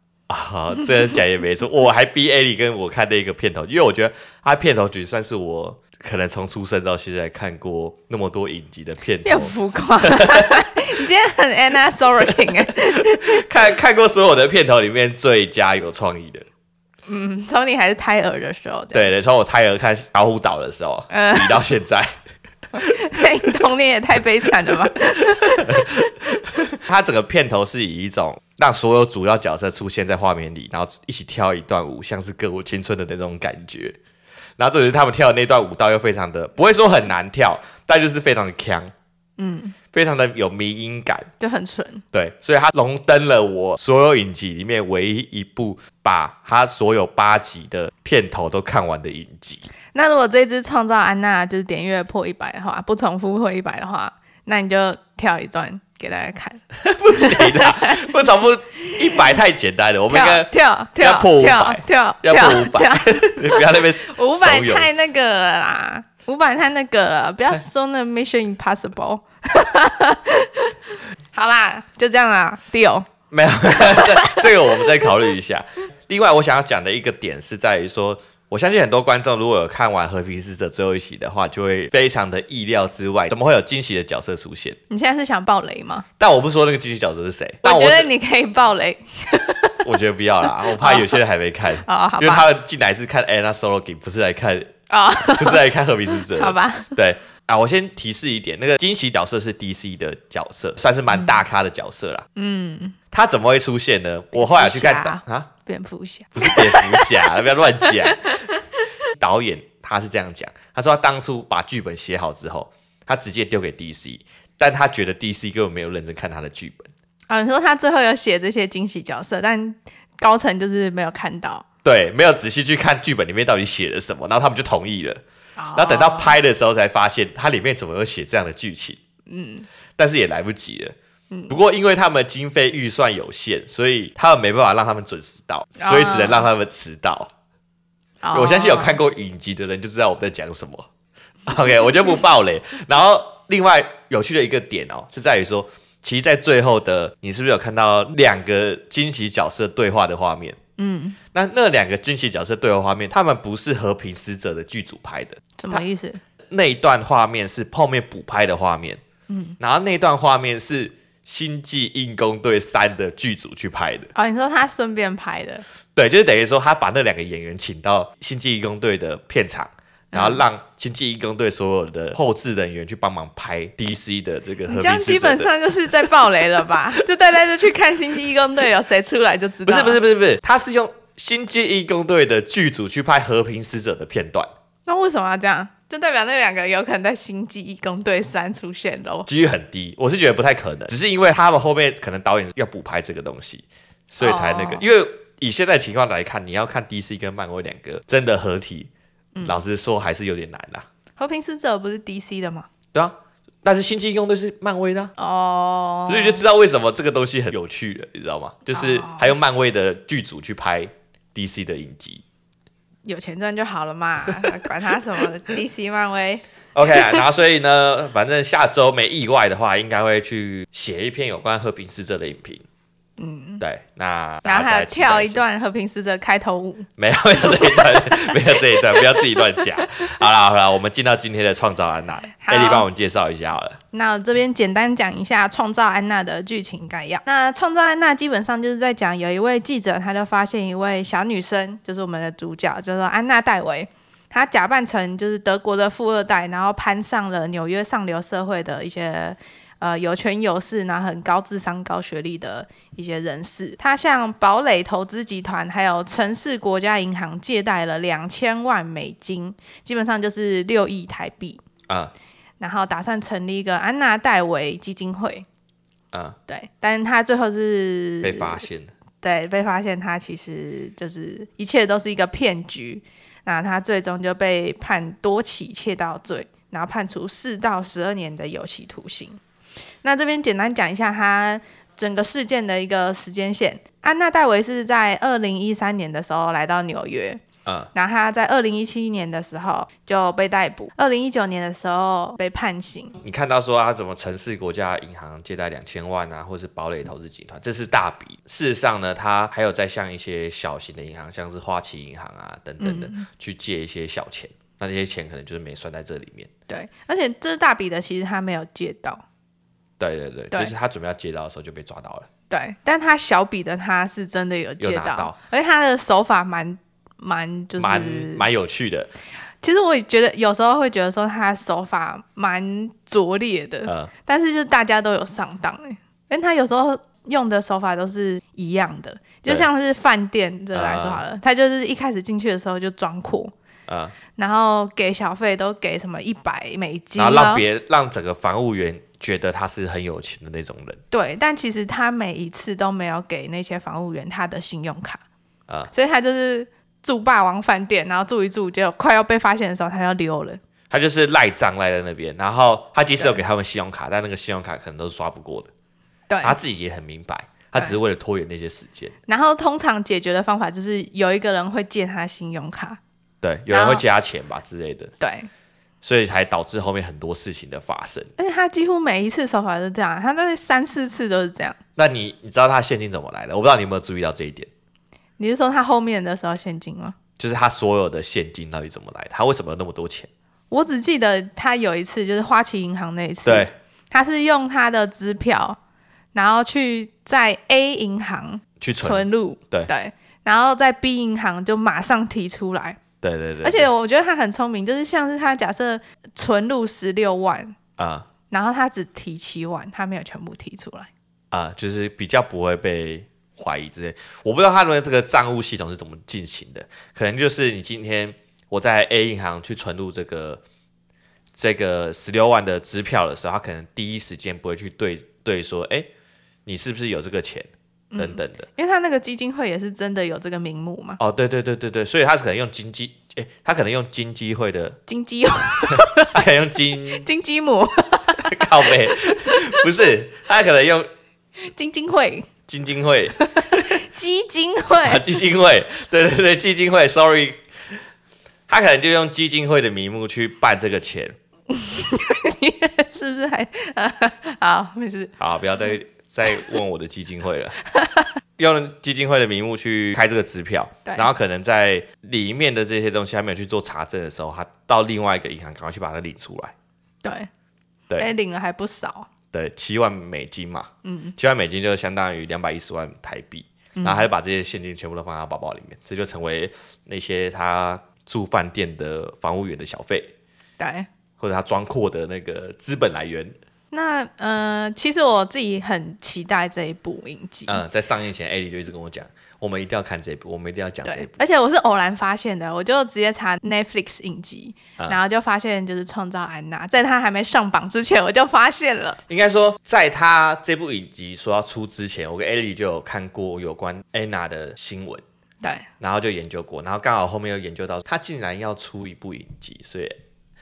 啊！这样讲也没错，我还逼艾莉跟我看那个片头，因为我觉得它片头曲算是我可能从出生到现在看过那么多影集的片你很头。浮 夸，你今天很 Anna Sorokin 哎，看看过所有的片头里面最佳有创意的， 嗯，从你还是胎儿的时候，这样，对对，从我胎儿看《老虎岛》的时候， 嗯比到现在， 你童年也太悲惨了吧？它整个片头是以一种让所有主要角色出现在画面里，然后一起跳一段舞，像是歌舞青春的那种感觉。然后这就是他们跳的那段舞蹈又非常的不会说很难跳，但就是非常的强，嗯，非常的有迷音感。就很蠢，对，所以它荣登了我所有影集里面唯一一部把它所有八集的片头都看完的影集。那如果这支创造安娜就是点阅破一百的话，不重复破一百的话，那你就跳一段给大家看， 不行 啦，不重复一百太简单了，我们应跳该跳跳要破跳500跳要破跳五 百，不要那边 五百手游太那个了啦，五百太那个了，不要说那 Mission Impossible。好啦，就这样啦，deal。没有，这 这个我们再考虑一下。另外，我想要讲的一个点是在于说，我相信很多观众如果有看完《和平使者》最后一集的话，就会非常的意料之外，怎么会有惊喜的角色出现？你现在是想爆雷吗？但我不说那个惊喜角色是谁，我但我觉得只你可以爆雷。 我觉得不要啦，我怕有些人还没看，哦，好因为吧，他们进来是看 Anna Solo g 不是来看，哦， 不是来看《和平使者》的好吧，对啊，我先提示一点，那个惊喜角色是 DC 的角色，算是蛮大咖的角色啦。嗯，他怎么会出现呢？我后来有去蝙看蝠导啊，蝙蝠侠，不是蝙蝠侠，不 要乱讲。导演他是这样讲，他说他当初把剧本写好之后，他直接丢给 DC，但他觉得 DC 根本没有认真看他的剧本。啊，你说他最后有写这些惊喜角色，但高层就是没有看到。对，没有仔细去看剧本里面到底写了什么，然后他们就同意了。然然后等到拍的时候才发现，它里面怎么有写这样的剧情？嗯，但是也来不及了。不过因为他们经费预算有限，所以他们没办法让他们准时到，啊所以只能让他们迟到。哦我相信有看过影集的人就知道我们在讲什么。OK，我就不爆雷。然后另外有趣的一个点哦，是在于说，其实，在最后的你是不是有看到两个惊喜角色对话的画面？嗯，那那两个惊喜角色对话画面，他们不是和平使者的剧组拍的，什么意思？那一段画面是后面补拍的画面，嗯，然后那段画面是《星际硬攻队三》的剧组去拍的，哦，你说他顺便拍的，嗯对，就是等于说他把那两个演员请到《星际义工队》的片场，然后让星际义工队所有的后置人员去帮忙拍 DC 的这个你和平这样使基者本的上就是在爆雷了 吧？就大家就去看《星际义工队》有谁出来就知不道。是不是，不是不是，他是用星际义工队的剧组去拍和平使者的片段，那为什么要这样？就代表那两个有可能在《星际义工队三》出现喽。几率很低，我是觉得不太可能，只是因为他们后面可能导演要补拍这个东西，所以才那个，哦因为以现在情况来看，你要看 DC 跟漫威两个真的合体，嗯老实说还是有点难啦、和平使者不是 DC 的吗？对啊，但是星际义工队是漫威的啊、哦，哦所以就知道为什么这个东西很有趣了，你知道吗？就是还有漫威的剧组去拍 DC 的影集。有钱赚就好了嘛，管他什么 DC 漫威。 OK，啊然后所以呢，反正下周没意外的话，应该会去写一篇有关和平使者的影评。嗯，对，那然后还有大家再期待跳一下，段和平使者开头舞，没有没有这一段， 没有这一段，不要自己乱讲。好了好了，我们进到今天的创造安娜，好艾莉帮我们介绍一下好了。那我这边简单讲一下《创造安娜》的剧情概要。那《创造安娜》基本上就是在讲有一位记者，他就发现一位小女生，就是我们的主角，叫做安娜戴维。她假扮成就是德国的富二代，然后攀上了纽约上流社会的一些呃有权有势，然后很高智商、高学历的一些人士。他向堡垒投资集团还有城市国家银行借贷了两千万美金，基本上就是六亿台币。啊然后打算成立一个安娜戴维基金会。啊，对，但是他最后是被发现了，对被发现，他其实就是一切都是一个骗局。那他最终就被判多起窃盗罪，然后判处四到十二年的有期徒刑。那这边简单讲一下他整个事件的一个时间线。安娜戴维是在二零一三年的时候来到纽约，啊然后他在二零一七年的时候就被逮捕，二零一九年的时候被判刑。你看到说啊，什么城市国家银行借贷两千万啊，或是堡垒投资集团，这是大笔。事实上呢，它还有在向一些小型的银行，像是花旗银行啊等等的，嗯去借一些小钱。那这些钱可能就是没算在这里面。对，而且这大笔的其实他没有借到，对对对，对就是他准备要借到的时候就被抓到了。对，但他小笔的他是真的有借有拿到而且他的手法蛮蛮就是，蛮蛮有趣 的，其实我也觉得有时候会觉得说他的手法蛮拙劣的，呃，但是就大家都有上当哎、因为他有时候用的手法都是一样的，就对呃像是饭店这个来说好了，他就是一开始进去的时候就装阔。啊然后给小费都给什么一百美金然啊，后让别让整个防务员觉得他是很有钱的那种人，对，但其实他每一次都没有给那些房务员他的信用卡啊所以他就是住霸王饭店，然后住一住，结果快要被发现的时候，他要溜了。他就是赖账赖在那边。然后他即使有给他们信用卡，但那个信用卡可能都是刷不过的。对，他自己也很明白，他只是为了拖延那些时间。然后通常解决的方法就是有一个人会借他信用卡，哎对，有人会加钱吧之类的，对，所以才导致后面很多事情的发生。而且他几乎每一次手法都这样，他大概三四次都是这样。那你你知道他现金怎么来的？我不知道你有没有注意到这一点，你是说他后面的时候现金吗？就是他所有的现金到底怎么来的？他为什么有那么多钱？我只记得他有一次就是花旗银行那一次，对，他是用他的支票，然后去在 A 银行去存。存入，对然后在 B 银行就马上提出来，对对对，而且我觉得他很聪明，就是像是他假设存入十六万，啊然后他只提七万，他没有全部提出来。啊，就是比较不会被怀疑之类。我不知道他们这个账务系统是怎么进行的，可能就是你今天我在 A 银行去存入这个这个十六万的支票的时候，他可能第一时间不会去对对说，哎、你是不是有这个钱等等的。因为他那个基金会也是真的有这个名目嘛，哦，对对对对对，所以他是可能用经济，哎、他可能用经济会的， 金鸡他可能用金 金鸡母靠背，不是，他可能用金金会基金会基金啊，会，基金会， 对对对，基金会，sorry，他可能就用基金会的名目去办这个钱。 是不是 还、好没事？好，不要再再问我的基金会了，用基金会的名目去开这个支票，对然后可能在里面的这些东西还没有去做查证的时候，他到另外一个银行赶快去把它领出来。对，对哎，领了还不少，对，七万美金嘛，嗯，七万美金就相当于两百一十万台币，然后他就把这些现金全部都放在他包包里面，这就成为那些他住饭店的房务员的小费，对。或者他装阔的那个资本来源。那呃，其实我自己很期待这一部影集，嗯，在上映前艾莉就一直跟我讲，我们一定要看这一部，我们一定要讲这一对部，。而且我是偶然发现的，我就直接查 Netflix 影集，啊然后就发现就是《创造安娜》，在她还没上榜之前我就发现了。应该说，在他这部影集说要出之前，我跟艾莉就有看过有关 Anna 的新闻，对，然后就研究过，然后刚好后面又研究到他竟然要出一部影集，所以